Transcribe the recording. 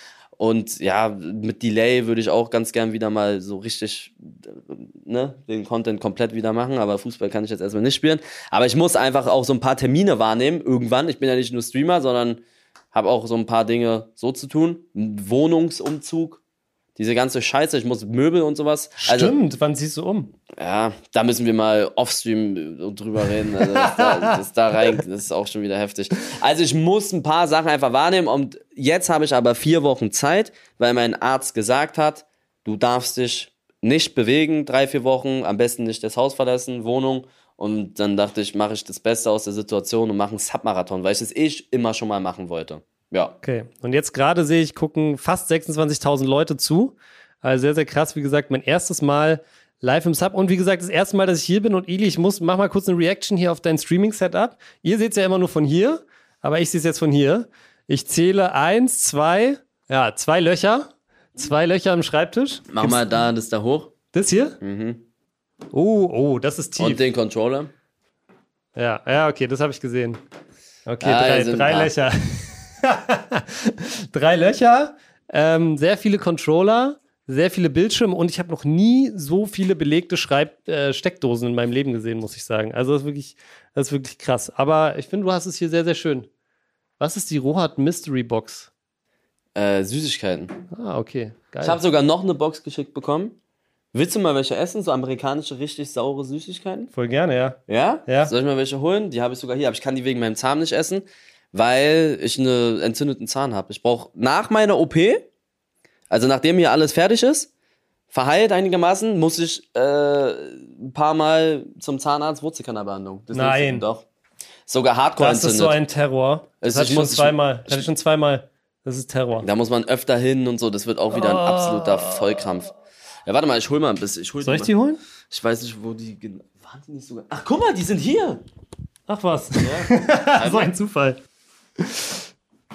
Und ja, mit Delay würde ich auch ganz gern wieder mal so richtig äh, ne, den Content komplett wieder machen, aber Fußball kann ich jetzt erstmal nicht spielen. Aber ich muss einfach auch so ein paar Termine wahrnehmen irgendwann. Ich bin ja nicht nur Streamer, sondern habe auch so ein paar Dinge so zu tun. Wohnungsumzug, diese ganze Scheiße, ich muss Möbel und sowas. Also, Stimmt, wann ziehst du um? ja, da müssen wir mal offstream drüber reden. Also das, da, das, da rein, das ist auch schon wieder heftig. Also ich muss ein paar Sachen einfach wahrnehmen und jetzt habe ich aber vier Wochen Zeit, weil mein Arzt gesagt hat, du darfst dich nicht bewegen, drei, vier Wochen, am besten nicht das Haus verlassen, Wohnung. Und dann dachte ich, mache ich das Beste aus der Situation und mache einen Submarathon, weil ich das eh immer schon mal machen wollte. Ja. Okay. Und jetzt gerade sehe ich, gucken fast 26.000 Leute zu. Also sehr, sehr krass. Wie gesagt, mein erstes Mal live im Sub. Und wie gesagt, das erste Mal, dass ich hier bin. Und Eli, ich muss, mach mal kurz eine Reaction hier auf dein Streaming-Setup. Ihr seht es ja immer nur von hier, aber ich sehe es jetzt von hier. Ich zähle eins, zwei, ja, zwei Löcher. Zwei Löcher am Schreibtisch. Mach mal da das da hoch Das hier? Oh, oh, das ist tief. und den Controller. Ja, ja, okay, das habe ich gesehen. Okay, Ah, drei, also ein drei paar. Löcher. drei Löcher, ähm, sehr viele Controller, sehr viele Bildschirme und ich habe noch nie so viele belegte Schreib äh, Steckdosen in meinem Leben gesehen, muss ich sagen. Also das ist wirklich, das ist wirklich krass. Aber ich finde, du hast es hier sehr, sehr schön. Was ist die Rohat Mystery Box? Äh, Süßigkeiten. Ah, okay, geil. Ich habe sogar noch eine Box geschickt bekommen. Willst du mal welche essen? So amerikanische, richtig saure Süßigkeiten? Voll gerne, ja. Ja? Ja. Soll ich mal welche holen? Die habe ich sogar hier, aber ich kann die wegen meinem Zahn nicht essen, weil ich einen entzündeten Zahn habe. Ich brauche nach meiner OP, also nachdem hier alles fertig ist, verheilt einigermaßen, muss ich äh, ein paar Mal zum Zahnarzt Wurzelkanalbehandlung. Das Nein. nächste- Doch. Sogar hardcore Das ist so ein Terror. Das Es- hatte ich ich schon muss- ich- zweimal. Das hatte ich schon zweimal. Das ist Terror. da muss man öfter hin und so, das wird auch wieder Oh. ein absoluter Vollkrampf. Ja, warte mal, ich hol mal ein bisschen. Ich hol Soll ich mal. die holen? Ich weiß nicht, wo die genau. Waren die nicht sogar? Ach, guck mal, die sind hier! Ach was. Ja. so ein Zufall.